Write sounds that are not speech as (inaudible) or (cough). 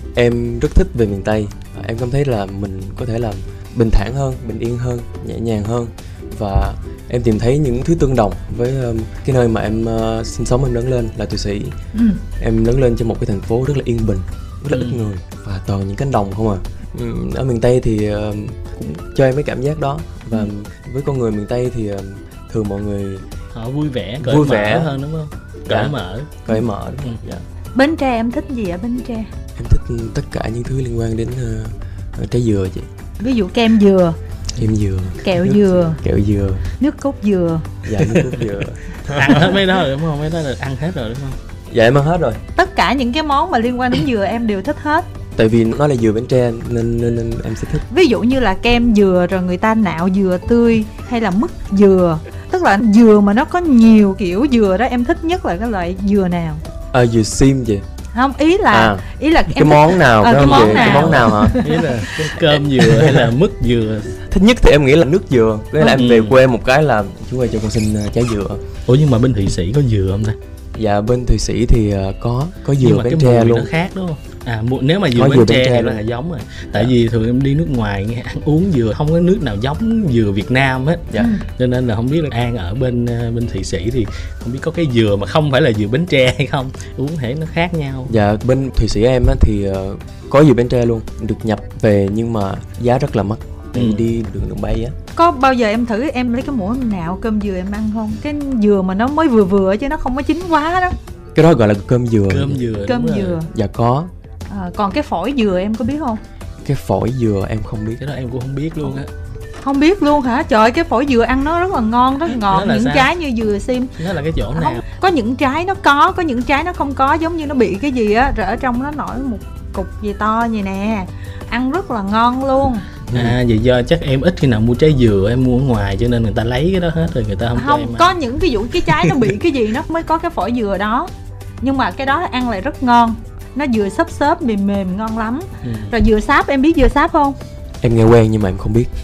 Em rất thích về miền Tây. Em cảm thấy là mình có thể làm bình thản hơn bình yên hơn nhẹ nhàng hơn. Và em tìm thấy những thứ tương đồng với um, cái nơi mà em uh, sinh sống em lớn lên là Thụy Sĩ. Ừ. em lớn lên trong một cái thành phố rất là yên bình rất là Ừ. ít người và toàn những cánh đồng không à. Ở miền Tây thì uh, cũng cho em cái cảm giác đó. Và Ừ. với con người miền Tây thì uh, thường mọi người họ vui vẻ cởi Vui mở vẻ. hơn đúng không? Cởi Dạ. mở. Cởi mở. Đúng không? Ừ. Dạ. Bến Tre em thích gì ở Bến Tre? Em thích tất cả những thứ liên quan đến uh, trái dừa chị. Ví dụ kem dừa. Kem dừa. Kẹo nước- dừa. kẹo dừa. Nước cốt dừa. Dạ nước cốt dừa. (laughs) Ăn hết mấy đó rồi đúng không? Mấy đó là ăn hết rồi đúng không? Dạ em ăn hết rồi. Tất cả những cái món mà liên quan đến dừa em đều thích hết tại vì nó là dừa bến tre nên, nên, nên em sẽ thích. Ví dụ như là kem dừa rồi người ta nạo dừa tươi hay là mứt dừa. Tức là dừa mà nó có nhiều kiểu dừa đó em thích nhất là cái loại dừa nào? À, dừa sim gì không ý là à ý là cái em thích- món nào Ờ, phải cái món chị cái nào? món nào hả? Ý là cái cơm dừa hay là mứt dừa? Thích nhất thì em nghĩ là nước dừa. Cái là em Ừ. về quê một cái là chú ơi cho con xin uh, trái dừa. Ủa nhưng mà bên thụy sĩ có dừa không ta? Dạ bên thụy sĩ thì uh, có có dừa nhưng mà bến cái tre mùi luôn. nó khác đúng không à nếu mà dừa bến tre, Bến Tre thì là giống rồi. Tại Dạ. vì thường em đi nước ngoài nghe ăn uống dừa không có nước nào giống dừa việt nam hết. Dạ. Ừ. cho nên là không biết là an ở bên ờ, bên thụy sĩ thì không biết có cái dừa mà không phải là dừa bến tre hay không. Uống thể nó khác nhau. Dạ bên thụy sĩ em á thì uh, có dừa bến tre luôn được nhập về nhưng mà giá rất là mắc. Tại vì Ừ. đi đường đường bay á. Có bao giờ em thử em lấy cái muỗng nạo cơm dừa em ăn không? Cái dừa mà nó mới vừa vừa chứ nó không có chín quá đó. Cái đó gọi là cơm dừa. Cơm dừa cơm dừa. Dạ có à, còn cái phổi dừa em có biết không? Cái phổi dừa em không biết. Cái đó em cũng không biết luôn á. Không biết luôn hả? Trời ơi, cái phổi dừa ăn nó rất là ngon rất ngọt. những sao? trái như dừa sim. Nó là cái chỗ nào? Không có những trái nó có có những trái nó không có giống như nó bị cái gì á rồi ở trong nó nổi một cục gì to vậy nè. Ăn rất là ngon luôn. À vậy do chắc em ít khi nào mua trái dừa em mua ở ngoài cho nên người ta lấy cái đó hết rồi người ta không, không ăn. có những ví dụ cái trái nó bị (laughs) cái gì nó mới có cái phổi dừa đó. Nhưng mà cái đó ăn lại rất ngon nó vừa xốp xốp mềm mềm ngon lắm. Ừ. rồi dừa sáp em biết dừa sáp không? Em nghe quen nhưng mà em không biết.